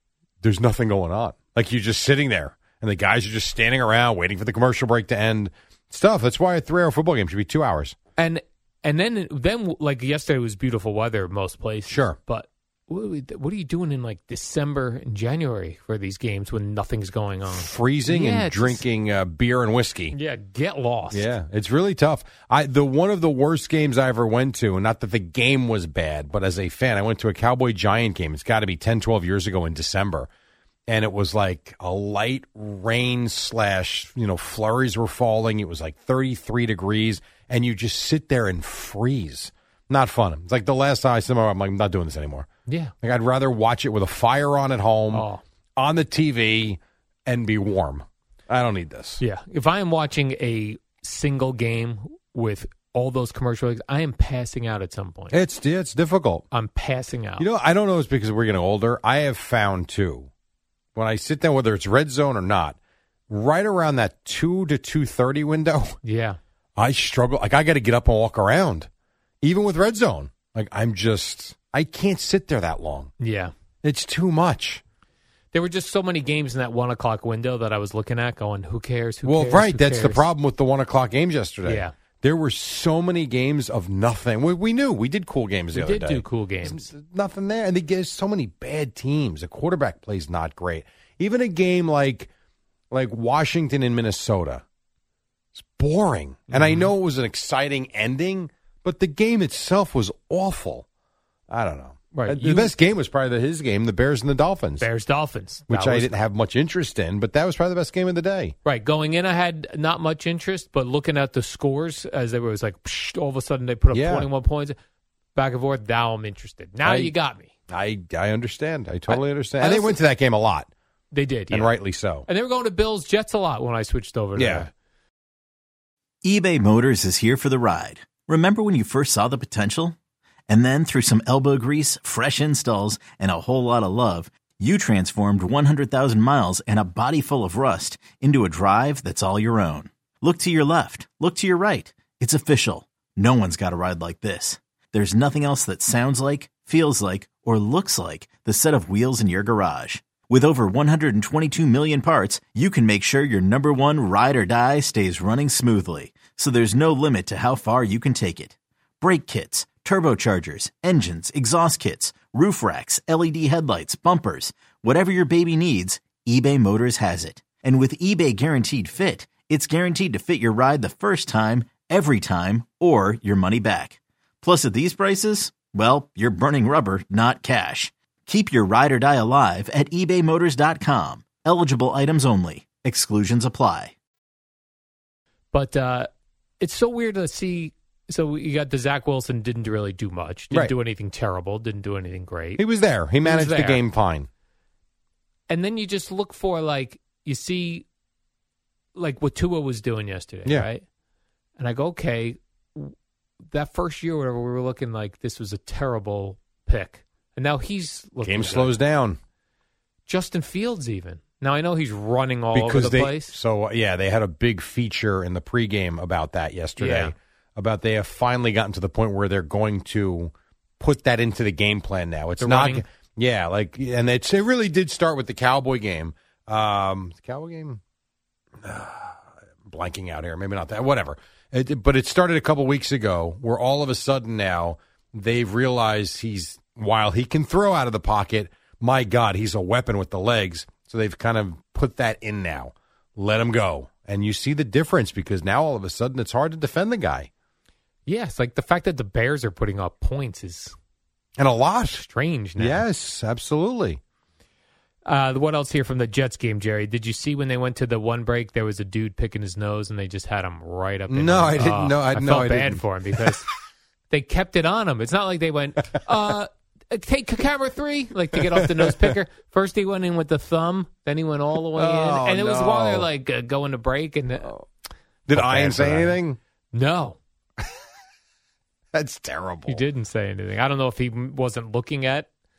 there's nothing going on. Like you're just sitting there, and the guys are just standing around waiting for the commercial break to end. Stuff. That's why a three-hour football game should be two hours. and and then then like yesterday was beautiful weather most places. Sure. but what, what are you doing in like December and January for these games when nothing's going on? Freezing Yeah, and it's- drinking uh, beer and whiskey. Yeah, get lost. Yeah, it's really tough. I the one of the worst games I ever went to, and not that the game was bad, but as a fan, I went to a Cowboy Giant game. It's got to be 10, 12 years ago in December, and it was like a light rain slash you know flurries were falling. It was like thirty three degrees, and you just sit there and freeze. Not fun. It's like the last time I saw my- I'm like, I'm not doing this anymore. yeah. Like I'd rather watch it with a fire on at home, Oh. on the TV, and be warm. I don't need this. Yeah. If I am watching a single game with all those commercial breaks, I am passing out at some point. It's it's difficult. I'm passing out. You know, I don't know. if It's because we're getting older. I have found too, when I sit down, whether it's red zone or not, right around that two to two thirty window, yeah. I struggle. Like I got to get up and walk around, even with red zone. Like I'm just, I can't sit there that long. Yeah. It's too much. There were just so many games in that one o'clock window that I was looking at going, who cares? Who well, cares? right. Who That's the cares? problem with the one o'clock games yesterday. Yeah. There were so many games of nothing. We, we knew we did cool games the We other did day. do cool games. There's nothing there. And they get so many bad teams. The quarterback plays not great. Even a game like like Washington and Minnesota, it's boring. And Mm-hmm. I know it was an exciting ending, but the game itself was awful. I don't know. Right. Uh, The You- best game was probably the, his game, the Bears and the Dolphins, Bears Dolphins. which That I was- didn't have much interest in, but that was probably the best game of the day. Right. Going in, I had not much interest, but looking at the scores as they were, it was like, psh, all of a sudden they put up Yeah. 21 points. Back and forth. Now I'm interested. Now I- you got me. I I understand. I totally I- understand. I and they also- went to that game a lot, They did. and yeah. rightly so. And they were going to Bills Jets a lot when I switched over to Yeah. that. eBay Motors is here for the ride. Remember when you first saw the potential? And then through some elbow grease, fresh installs, and a whole lot of love, you transformed 100,000 miles and a body full of rust into a drive that's all your own. Look to your left, look to your right. It's official. No one's got a ride like this. There's nothing else that sounds like, feels like, or looks like the set of wheels in your garage. With over 122 million parts, you can make sure your number one ride or die stays running smoothly, so there's no limit to how far you can take it. Brake kits, turbochargers, engines, exhaust kits, roof racks, LED headlights, bumpers, whatever your baby needs, eBay Motors has it. And with eBay Guaranteed Fit, it's guaranteed to fit your ride the first time, every time, or your money back. Plus, at these prices, well, you're burning rubber, not cash. Keep your ride or die alive at ebaymotors.com. Eligible items only. Exclusions apply. But uh, it's so weird to see. So you got the Zach Wilson didn't really do much. Didn't Right. do anything terrible. Didn't do anything great. He was there. He managed the there. game fine. And then you just look for like you see, like what Tua was doing yesterday, Yeah. right? And I go, okay, w- that first year, whatever, we were looking like this was a terrible pick, and now he's looking Game good. slows down. Justin Fields even. Now I know he's running all over the they place. so uh, yeah they had a big feature in the pregame about that yesterday Yeah. about they have finally gotten to the point where they're going to put that into the game plan now it's The not running? yeah like and it's, it really did start with the cowboy game um the cowboy game blanking out here maybe not that whatever It, but it started a couple weeks ago, where all of a sudden now they've realized he's while he can throw out of the pocket, my God, he's a weapon with the legs. So they've kind of put that in now. Let him go, and you see the difference because now all of a sudden it's hard to defend the guy, Yes, like the fact that the Bears are putting up points is and a lot. strange now. Yes, absolutely. Uh, what else here from the Jets game, Jerry? Did you see when they went to the one break? There was a dude picking his nose, and they just had him right up. in No, there. I didn't Oh, know- I- I no, felt I bad didn't. for him because they kept it on him. It's not like they went, uh, "Take camera three, like to get off the nose picker. First he went in with the thumb, then he went all the way Oh, in, and it was while they're no. Oh. like uh, going to break. And uh, Did Felt Ian bad say for Ian. anything? no, That's terrible. he didn't say anything. I don't know if he m- wasn't looking at